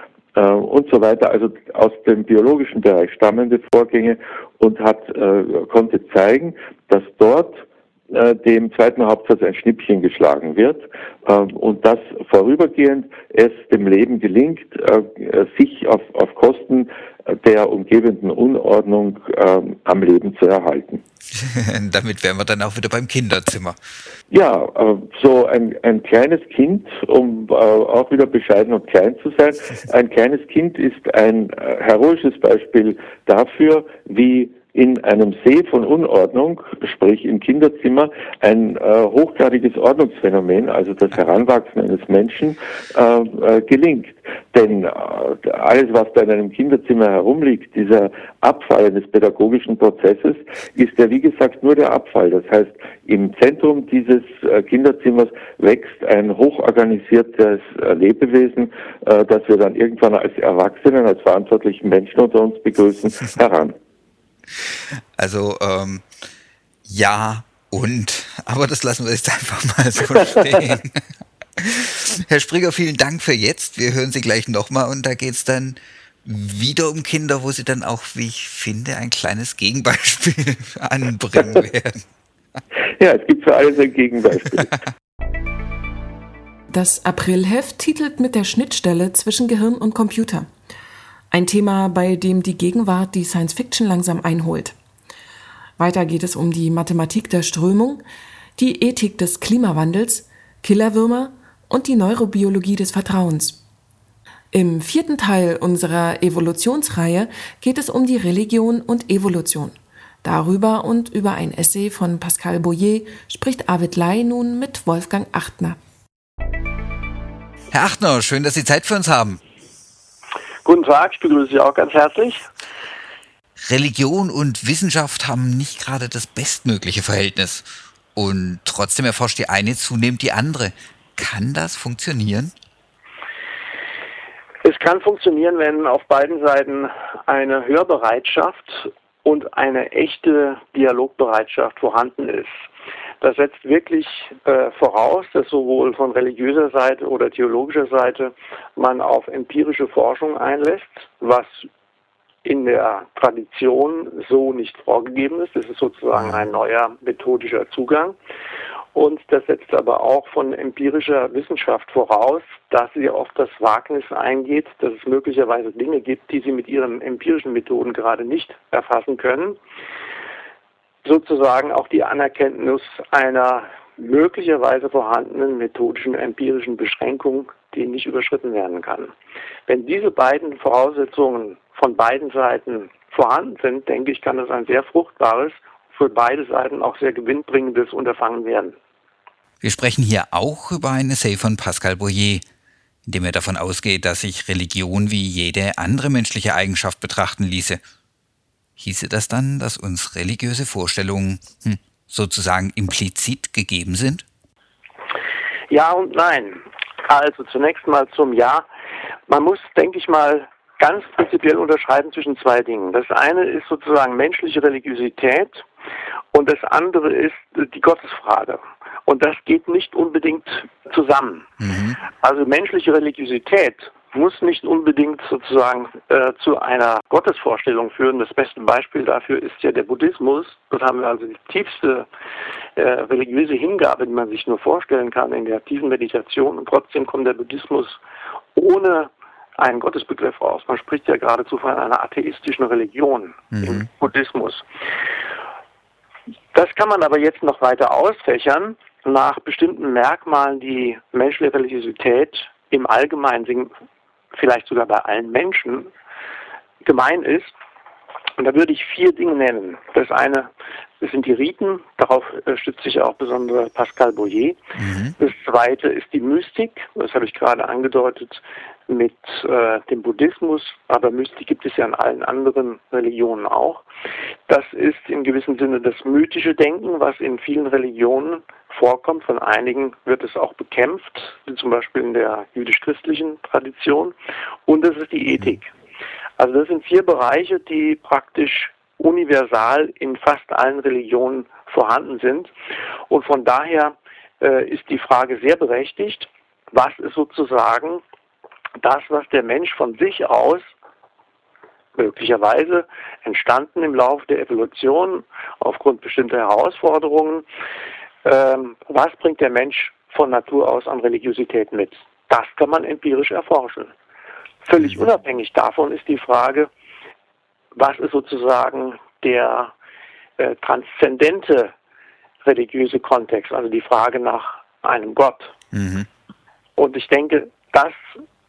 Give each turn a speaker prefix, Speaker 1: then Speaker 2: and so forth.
Speaker 1: äh, und so weiter, also aus dem biologischen Bereich stammende Vorgänge und hat, äh, konnte zeigen, dass dort äh, dem zweiten Hauptsatz ein Schnippchen geschlagen wird äh, und dass vorübergehend es dem Leben gelingt, äh, sich auf, auf Kosten der umgebenden Unordnung äh, am Leben zu erhalten.
Speaker 2: Damit wären wir dann auch wieder beim Kinderzimmer.
Speaker 1: Ja, äh, so ein, ein kleines Kind, um äh, auch wieder bescheiden und klein zu sein, ein kleines Kind ist ein äh, heroisches Beispiel dafür, wie in einem See von Unordnung, sprich im Kinderzimmer, ein äh, hochgradiges Ordnungsphänomen, also das Heranwachsen eines Menschen, äh, äh, gelingt. Denn äh, alles, was da in einem Kinderzimmer herumliegt, dieser Abfall eines pädagogischen Prozesses, ist ja wie gesagt nur der Abfall. Das heißt, im Zentrum dieses äh, Kinderzimmers wächst ein hochorganisiertes äh, Lebewesen, das wir dann irgendwann als Erwachsenen, als verantwortlichen Menschen unter uns begrüßen, heran.
Speaker 2: Also ähm, ja und, aber das lassen wir jetzt einfach mal so stehen. Herr Springer, vielen Dank für jetzt. Wir hören Sie gleich nochmal und da geht es dann wieder um Kinder, wo Sie dann auch, wie ich finde, ein kleines Gegenbeispiel anbringen werden.
Speaker 1: Ja, es gibt für alles ein Gegenbeispiel.
Speaker 3: Das Aprilheft titelt mit der Schnittstelle zwischen Gehirn und Computer. Ein Thema, bei dem die Gegenwart die Science Fiction langsam einholt. Weiter geht es um die Mathematik der Strömung, die Ethik des Klimawandels, Killerwürmer und die Neurobiologie des Vertrauens. Im vierten Teil unserer Evolutionsreihe geht es um die Religion und Evolution. Darüber und über ein Essay von Pascal Boyer spricht Arvid Lai nun mit Wolfgang Achtner.
Speaker 2: Herr Achtner, schön, dass Sie Zeit für uns haben.
Speaker 4: Guten Tag, ich begrüße Sie auch ganz herzlich.
Speaker 2: Religion und Wissenschaft haben nicht gerade das bestmögliche Verhältnis. Und trotzdem erforscht die eine zunehmend die andere. Kann das funktionieren?
Speaker 4: Es kann funktionieren, wenn auf beiden Seiten eine Hörbereitschaft und eine echte Dialogbereitschaft vorhanden ist. Das setzt wirklich äh, voraus, dass sowohl von religiöser Seite oder theologischer Seite man auf empirische Forschung einlässt, was in der Tradition so nicht vorgegeben ist. Das ist sozusagen ein neuer methodischer Zugang. Und das setzt aber auch von empirischer Wissenschaft voraus, dass sie auf das Wagnis eingeht, dass es möglicherweise Dinge gibt, die sie mit ihren empirischen Methoden gerade nicht erfassen können sozusagen auch die Anerkenntnis einer möglicherweise vorhandenen methodischen empirischen Beschränkung, die nicht überschritten werden kann. Wenn diese beiden Voraussetzungen von beiden Seiten vorhanden sind, denke ich, kann das ein sehr fruchtbares, für beide Seiten auch sehr gewinnbringendes Unterfangen werden.
Speaker 2: Wir sprechen hier auch über ein Essay von Pascal Boyer, in dem er davon ausgeht, dass sich Religion wie jede andere menschliche Eigenschaft betrachten ließe hieße das dann, dass uns religiöse Vorstellungen hm, sozusagen implizit gegeben sind?
Speaker 4: Ja und nein. Also zunächst mal zum Ja. Man muss, denke ich mal, ganz prinzipiell unterscheiden zwischen zwei Dingen. Das eine ist sozusagen menschliche Religiosität und das andere ist die Gottesfrage. Und das geht nicht unbedingt zusammen. Mhm. Also menschliche Religiosität muss nicht unbedingt sozusagen äh, zu einer Gottesvorstellung führen. Das beste Beispiel dafür ist ja der Buddhismus. Dort haben wir also die tiefste äh, religiöse Hingabe, die man sich nur vorstellen kann in der tiefen Meditation. Und trotzdem kommt der Buddhismus ohne einen Gottesbegriff raus. Man spricht ja geradezu von einer atheistischen Religion mhm. im Buddhismus. Das kann man aber jetzt noch weiter ausfächern nach bestimmten Merkmalen, die menschliche Religiosität im Allgemeinen vielleicht sogar bei allen Menschen gemein ist. Und da würde ich vier Dinge nennen. Das eine das sind die Riten, darauf äh, stützt sich auch besonders Pascal Boyer. Mhm. Das zweite ist die Mystik, das habe ich gerade angedeutet mit äh, dem Buddhismus, aber Mystik gibt es ja in allen anderen Religionen auch. Das ist in gewissem Sinne das mythische Denken, was in vielen Religionen vorkommt. Von einigen wird es auch bekämpft, wie zum Beispiel in der jüdisch-christlichen Tradition. Und das ist die Ethik. Also das sind vier Bereiche, die praktisch universal in fast allen Religionen vorhanden sind. Und von daher äh, ist die Frage sehr berechtigt, was ist sozusagen das, was der Mensch von sich aus möglicherweise entstanden im Laufe der Evolution aufgrund bestimmter Herausforderungen, ähm, was bringt der Mensch von Natur aus an Religiosität mit? Das kann man empirisch erforschen. Völlig mhm. unabhängig davon ist die Frage, was ist sozusagen der äh, transzendente religiöse Kontext, also die Frage nach einem Gott. Mhm. Und ich denke, das